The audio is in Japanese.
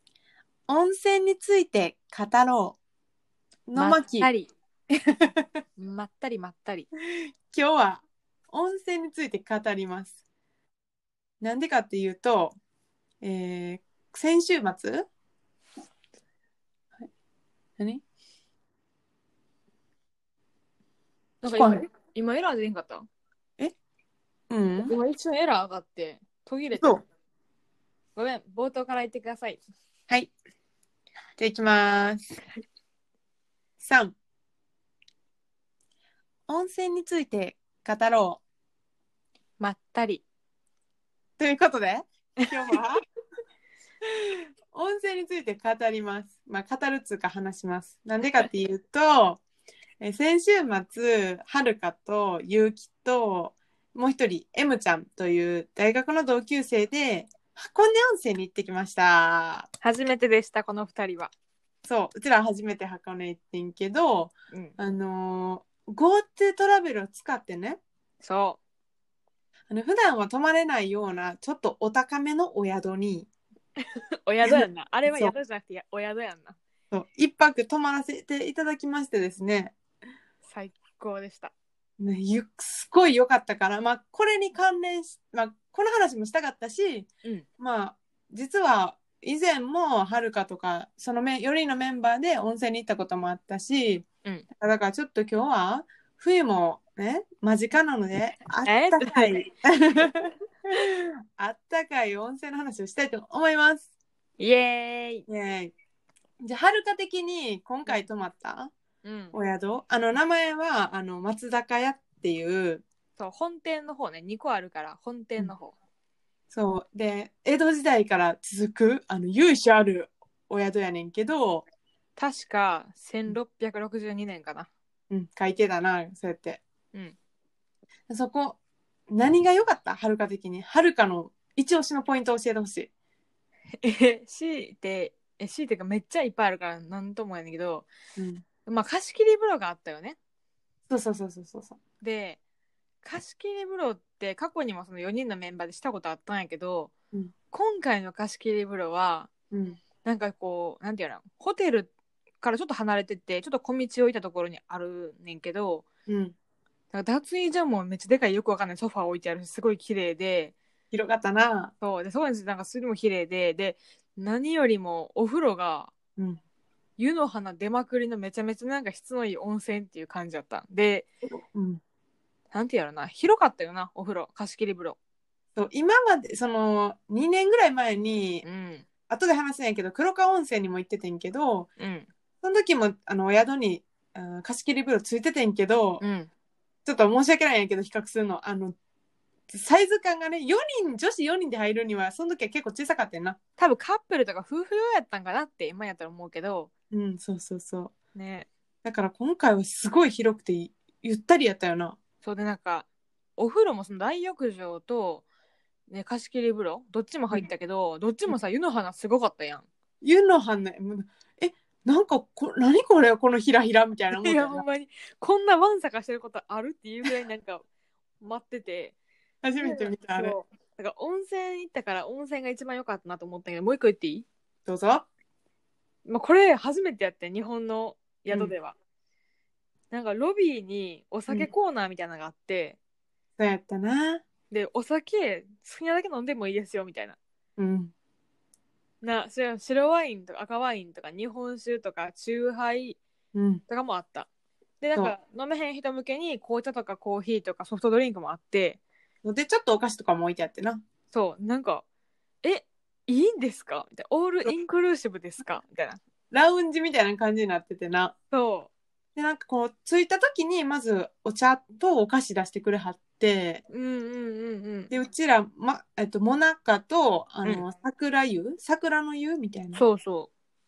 温泉について語ろうのまきまった今りまったりまったり日は温泉について語りますなんでかっていうと、えー、先週末はい何なん聞かこえな今い今エラー出んかったうん今一瞬エラー上がって途切れたそうごめん冒頭から言ってくださいはい。じゃあいきます。3温泉について語ろまったりう。ということで、今日 は温泉について語ります。まあ、語るっつうか話します。なんでかっていうと、え先週末、はるかとゆうきと、もう一人、M ちゃんという大学の同級生で、箱根温泉に行ってきました。初めてでしたこの二人は、そううちら初めて箱根行ってんけどうん、あのー GoTo トラベルを使ってねそあの普段は泊まれないようなちょっとお高めのお宿にうお宿やんなあれはそう宿じゃなくてやお宿やんなそう一泊泊まらせていただきましてですね最高でしたねゆすごい良かったから、まあ、これに関連し、まあ、この話もしたかったし、うんまあ実は以前もはるかとかそのめ4人のメンバーで温泉に行ったこともあったし、うんだからちょっと今日は冬もね間近なのであっ えたかい あったかい温泉の話をしたいと思います。イエーイ、イエーイじゃあはるか的に今回泊まったうん、お宿あの名前はあの松坂屋っていうそう本店の方ね2個あるから本店の方、そうで江戸時代から続くあの由緒あるお宿やねんけど、確か1662年かな うん、書いてたなそうやって、うん、そこ何が良かったはるか的にはるかの一押しのポイントを教えてほしい、え、強いて、え、強いてかめっちゃいっぱいあるからなんともやねんけど、うん、まあ貸し切り風呂があったよね。そうそうそうそうそうそうで、貸し切り風呂って過去にもその4人のメンバーでしたことあったんやけど、うん今回の貸し切り風呂は、うんなんかこう、なんていうの、ホテルからちょっと離れてて、ちょっと小道を置いたところにあるねんけど、うんなんか脱衣所もめっちゃでかいよくわかんないソファー置いてあるし、すごい綺麗で、広かったなそう、で、そうなんですなんかそれも綺麗で、で、何よりもお風呂が、うん湯の花出まくりのめちゃめちゃなんか質のいい温泉っていう感じだったでうんなんてやろな広かったよなお風呂貸し切り風呂そう今までその2年ぐらい前にうん後で話すんやけど黒川温泉にも行っててんけどうんその時もあのお宿に、うん貸し切り風呂ついててんけど、うんちょっと申し訳ないんやけど比較するのあのサイズ感がね4人女子4人で入るにはその時は結構小さかったよな多分カップルとか夫婦用やったんかなって今やったら思うけどうんそうそうそうねだから今回はすごい広くていゆったりやったよなそうでなんかお風呂もその大浴場と、ね、貸し切り風呂どっちも入ったけど、どっちもさ湯の花すごかったやん湯の花ねもうえなんかこ何これこのひらひらみたいな思っいたやよほんなまにこんなわんさかしてることあるっていうぐらいなんか待ってて初めて見たあれそうだから温泉行ったから温泉が一番良かったなと思ったけどもう一個言っていい、どうぞまあ、これ初めてやってん日本の宿では、なんかロビーにお酒コーナーみたいなのがあって、そうやったなでお酒好きなだけ飲んでもいいですよみたいなうんなそれは白ワインとか赤ワインとか日本酒とかチューハイうんとかもあったでなんか飲めへん人向けに紅茶とかコーヒーとかソフトドリンクもあってでちょっとお菓子とかも置いてあってなそうなんかえいいんですかみたいなオールインクルーシブですかみたいなラウンジみたいな感じになっててなそうでなんかこう着いた時にまずお茶とお菓子出してくれはってうんうんうんうんでうちら、まえっと、モナカとあの、桜湯桜の湯みたいなそうそ